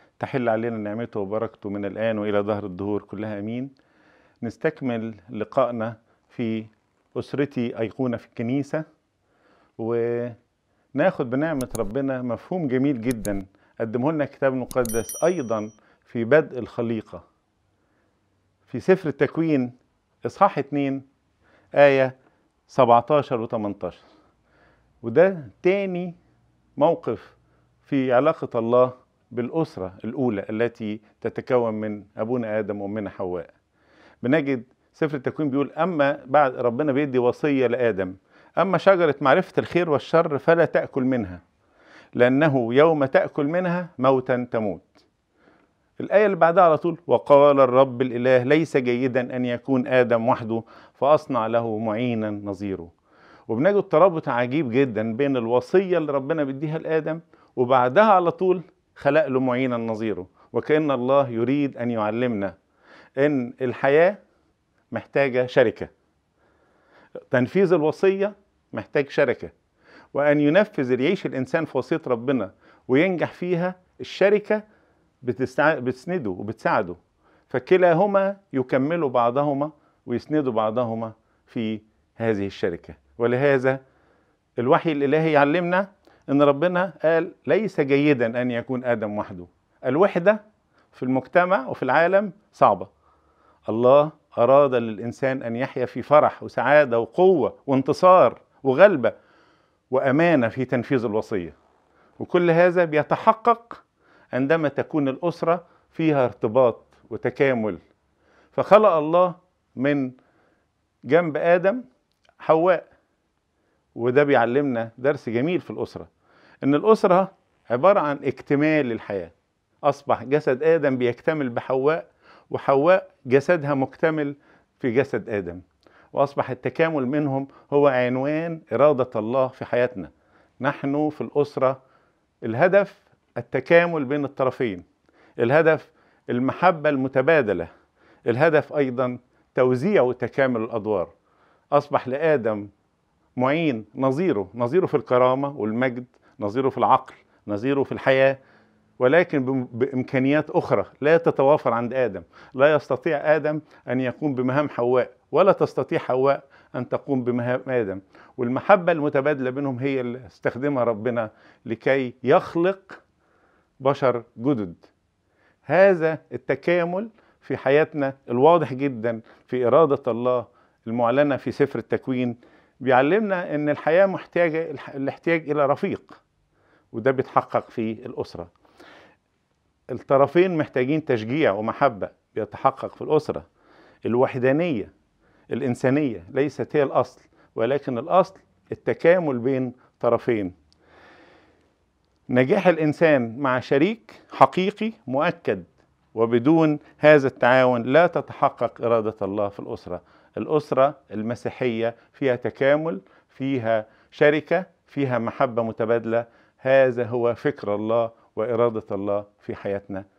تحل علينا نعمته وبركته من الآن وإلى ظهر الدهور كلها آمين. نستكمل لقائنا في أسرتي أيقونة في الكنيسة وناخد بنعمة ربنا مفهوم جميل جدا. قدمه لنا الكتاب المقدس أيضا في بدء الخليقة. في سفر التكوين إصحاح 2 آية 17 و 18 وده تاني موقف في علاقة الله بالأسرة الأولى التي تتكون من أبونا آدم وأمنا حواء. بنجد سفر التكوين بيقول أما بعد ربنا بيدي وصية لآدم. أما شجرة معرفة الخير والشر فلا تأكل منها لأنه يوم تأكل منها موتا تموت. الآية اللي بعدها على طول وقال الرب الإله ليس جيدا أن يكون آدم وحده فأصنع له معينا نظيره. وبنجد ترابط عجيب جدا بين الوصية اللي ربنا بيديها لآدم وبعدها على طول خلق له معينا نظيره وكأن الله يريد أن يعلمنا أن الحياة محتاجة شركة تنفيذ الوصية محتاج شركة وأن ينفذ يعيش الإنسان في وصية ربنا وينجح فيها الشركة. بتسنده وبتساعده فكلاهما يكملوا بعضهما ويسندوا بعضهما في هذه الشركة ولهذا الوحي الإلهي يعلمنا إن ربنا قال ليس جيدا أن يكون آدم وحده. الوحدة في المجتمع وفي العالم صعبة. الله أراد للإنسان أن يحيا في فرح وسعادة وقوة وانتصار وغلبة وأمانة في تنفيذ الوصية. وكل هذا بيتحقق عندما تكون الأسرة فيها ارتباط وتكامل. فخلق الله من جنب آدم حواء وده بيعلمنا درس جميل في الأسرة إن الأسرة عبارة عن اكتمال للحياة. أصبح جسد آدم بيكتمل بحواء وحواء جسدها مكتمل في جسد آدم. وأصبح التكامل منهم هو عنوان إرادة الله في حياتنا. نحن في الأسرة الهدف التكامل بين الطرفين الهدف المحبة المتبادلة الهدف أيضا توزيع وتكامل الأدوار. أصبح لآدم معين نظيره نظيره في الكرامة والمجد نظيره في العقل نظيره في الحياة ولكن بإمكانيات أخرى لا تتوافر عند آدم. لا يستطيع آدم أن يقوم بمهام حواء ولا تستطيع حواء أن تقوم بمهام آدم. والمحبة المتبادلة بينهم هي اللي استخدمها ربنا لكي يخلق بشر جدد. هذا التكامل في حياتنا الواضح جدا في إرادة الله المعلنة في سفر التكوين بيعلمنا إن الحياة محتاجة الاحتياج إلى رفيق وده بيتحقق في الأسرة. الطرفين محتاجين تشجيع ومحبة بيتحقق في الأسرة. الوحدانية الإنسانية ليست هي الأصل ولكن الأصل التكامل بين طرفين. نجاح الإنسان مع شريك حقيقي مؤكد وبدون هذا التعاون لا تتحقق إرادة الله في الأسرة. الأسرة المسيحية فيها تكامل فيها شركة فيها محبة متبادلة. هذا هو فكر الله وإرادة الله في حياتنا.